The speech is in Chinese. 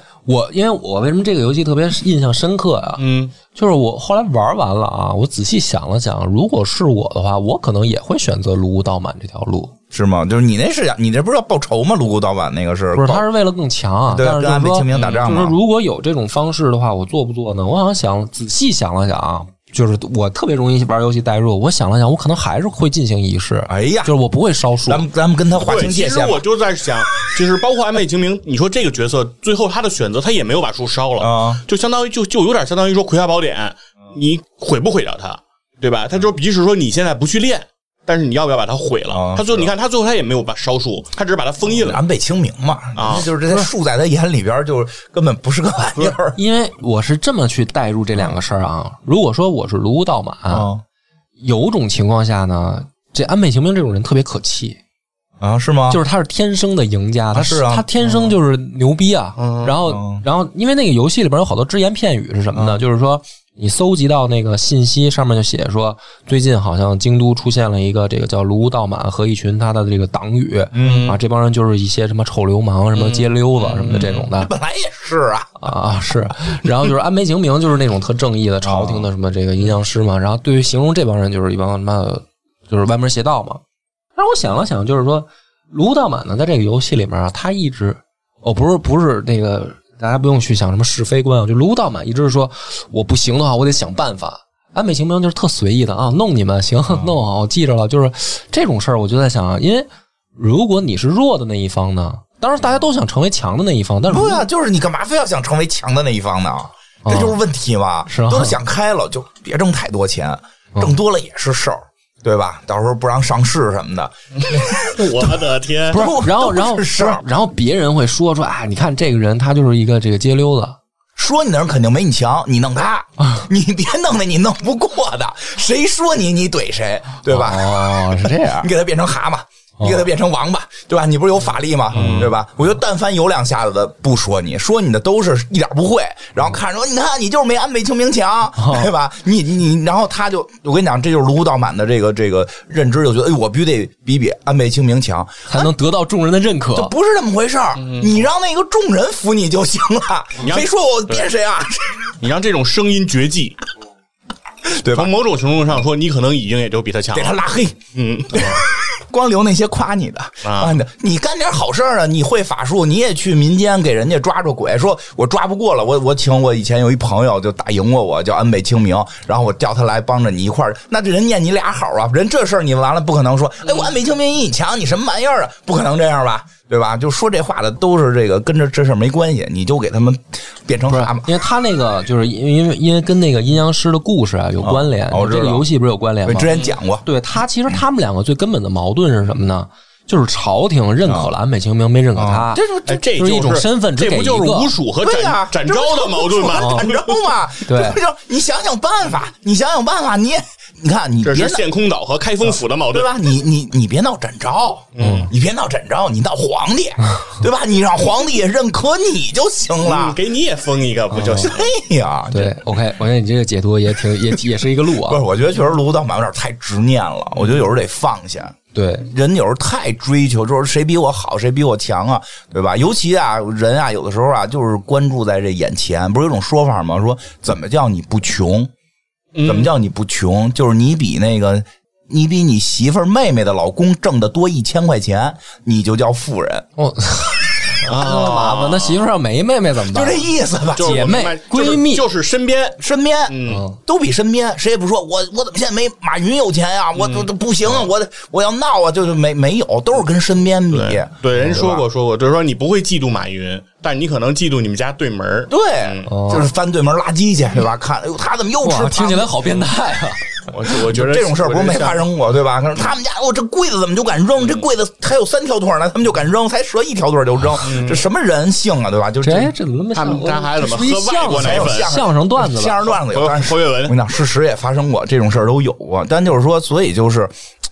我因为我为什么这个游戏特别印象深刻啊？嗯，就是我后来玩完了啊，我仔细想了想，如果是我的话，我可能也会选择卢沟盗满这条路。是吗？就是你那是你这不是要报仇吗？卢沟盗版那个是不是，报他是为了更强啊。对但是跟就是安倍说，晴明打仗就是嘛说如果有这种方式的话，我做不做呢？我好像想仔细想了想啊，就是我特别容易玩游戏代入。我想了想，我可能还是会进行仪式，哎呀就，是我不会烧树咱。们咱们跟他划对，清界其实限吧我就在想，就是包括安倍晴明，你说这个角色最后他的选择，他也没有把书烧了，啊。就相当于就就有点相当于说《葵花宝典》，你毁不毁掉它，对吧？他就即使说你现在不去练，但是你要不要把它毁了？啊他最后你看他最后他也没有把烧树，他只是把它封印了。安倍晴明嘛，啊那就是这些树在他眼里边，就是根本不是个玩意儿因为我是这么去代入这两个事儿啊。如果说我是卢沟道满，啊哦有种情况下呢，这安倍晴明这种人特别可气，啊，是哦吗？就是是他是天生的赢家，他是啊他天生就是牛逼啊。嗯然后、嗯然后因为那个游戏里边有好多只言片语是什嗯么呢？就是说你搜集到那个信息上面就写说，最近好像京都出现了一个这个叫卢沟道满和一群他的这个党羽。嗯啊，这帮人就是一些什么臭流氓、什么街溜子、什么的这种的，本来也是 啊，啊，是，然后就是安倍晴明就是那种特正义的朝廷的什么这个阴阳师嘛，然后对于形容这帮人就是一帮他妈的，就是歪门邪道嘛。但是我想了想，就是说卢道满呢，在这个游戏里面啊，他一直哦，不是不是那个，大家不用去想什么是非观啊，就卢道满一直是说我不行的话，我得想办法。安倍晴明就是特随意的啊，弄你们行， 弄好，我记着了。就是这种事儿，我就在想啊，因为如果你是弱的那一方呢，当然大家都想成为强的那一方，但是如不果啊，就是你干嘛非要想成为强的那一方呢？这就是问题嘛，是啊都是想开了，就别挣太多钱，挣多了也是事儿，对吧？到时候不让上市什么的，我的天不都是，然后都是然后事儿不是然后别人会说说啊，你看这个人他就是一个这个街溜子，说你那人肯定没你强，你弄他，你别弄那你弄不过的，谁说你你怼谁，对吧？哦，是这样你给他变成蛤蟆，你给他变成王八，对吧？你不是有法力吗？嗯对吧？我觉得但凡有两下子的，不说你，说你的都是一点不会，然后看着说，你看你就是没安倍晴明强，哦对吧？你你，然后他就，我跟你讲，这就是卢武道满的这个这个认知，就觉得，哎，我必须得比比安倍晴明强， 才能得到众人的认可。哦这不是这么回事儿。你让那个众人服你就行了嗯你，让谁说我变谁啊？你让这种声音绝迹，对吧从？某种程度上说，你可能已经也就比他强给他了。拉黑。嗯， 光留那些夸你的啊夸你的，你干点好事儿啊！你会法术，你也去民间给人家抓住鬼，说我抓不过了，我我请我以前有一朋友就打赢过我，叫安倍清明，然后我叫他来帮着你一块儿，那这人念你俩好啊，人这事儿你完了不可能说，哎，我安倍清明比你强，你什么玩意儿啊？不可能这样吧，对吧？就说这话的都是这个跟着这事儿没关系，你就给他们变成蛤蟆，因为他那个就是因为因为因为跟那个阴阳师的故事啊有关联，哦我知道这个游戏不是有关联我吗之？前讲过，对他，其实他们两个最根本的矛盾是什么呢？就是朝廷认可了安倍晴明，没认可他。啊这就哎，这就是一就种身份只这给不一就是个吴蜀和对展、呀，展昭的矛盾吗？展昭嘛， 对这不就你想想办法，你想想办法，你也你看你这别是闹，陷空岛和开封府的矛对盾。吧？你你你别闹展昭，嗯，你别闹展昭，你闹皇嗯帝，对吧？你让皇帝也认可你就行嗯，了。给你也封一个不就行？ 对呀，对，OK，我觉得你这个解读也挺也也是一个路不啊是，。我觉得确实卢武道满有点太执念了，我觉得有时候得放下。对，人有时候太追求，就是谁比我好，谁比我强啊，对吧？尤其啊，人啊，有的时候啊，就是关注在这眼前。不是有种说法吗？说怎么叫你不穷？嗯怎么叫你不穷？就是你比那个，你比你媳妇儿妹妹的老公挣的多一千块钱，你就叫富人，哦，哦那啊麻烦，那媳妇儿要没妹妹怎么就办这？意思吧？嗯就是我明姐白妹闺蜜就是就是身边身边，嗯都比身边，谁也不说我我怎么现在没马云有钱呀、我我我不行啊，嗯我得我要闹啊，就是没没有，都是跟身边比。对对，人说过说过，就是说你不会嫉妒马云，但你可能嫉妒你们家对门儿。对，哦就是翻对门垃圾去，对吧？看，哎呦，他怎么又吃嗯哇，糖？听起来好变态啊！我我觉得这种事儿不是没我觉得像发生过，对吧？嗯可是他们家，哦，这柜子怎么就敢扔？这柜子还有三条腿呢，他们就敢扔，才折一条腿就扔，嗯这什么人性啊，对吧？就是这这怎么那么他像们他还怎么这是一喝外国相声奶粉相相声段子吧？相声段子有，但侯是侯月我文跟你讲，事实也发生过这种事儿都有过，但就是说，所以就是